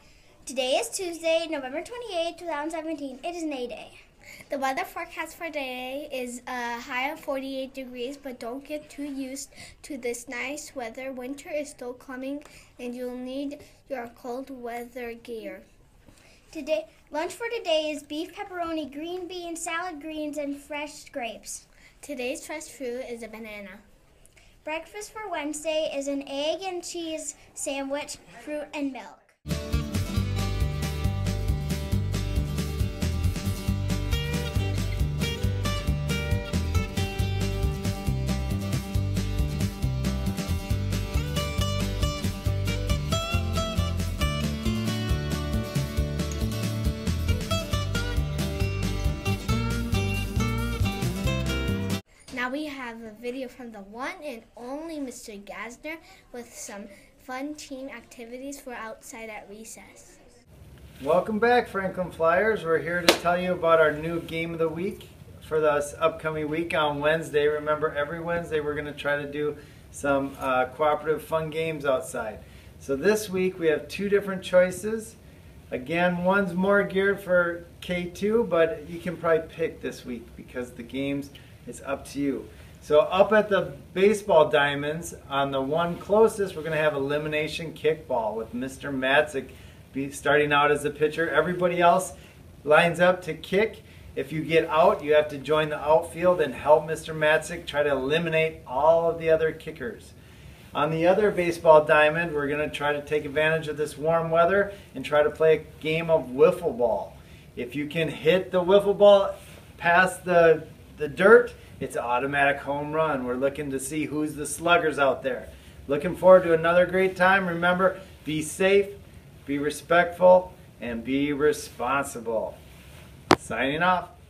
Today is Tuesday, November 28, 2017. It is May Day. The weather forecast for today is a high of 48 degrees, but don't get too used to this nice weather. Winter is still coming and you'll need your cold weather gear. Today, lunch for today is beef pepperoni, green beans, salad greens, and fresh grapes. Today's fresh fruit is a banana. Breakfast for Wednesday is an egg and cheese sandwich, fruit, and milk. Now we have a video from the one and only Mr. Gasner with some fun team activities for outside at recess. Welcome back, Franklin Flyers. We're here to tell you about our new game of the week for this upcoming week on Wednesday. Remember, every Wednesday we're going to try to do some uh, cooperative fun games outside. So this week we have two different choices. Again, one's more geared for K2, but you can probably pick this week because the games it's up to you. So up at the baseball diamonds, on the one closest, we're going to have elimination kickball with Mr. Matzik be starting out as the pitcher. Everybody else lines up to kick. If you get out, you have to join the outfield and help Mr. Matzik try to eliminate all of the other kickers. On the other baseball diamond, we're going to try to take advantage of this warm weather and try to play a game of wiffle ball. If you can hit the wiffle ball past the the dirt, it's an automatic home run. We're looking to see who's the sluggers out there. Looking forward to another great time. Remember, be safe, be respectful, and be responsible. Signing off.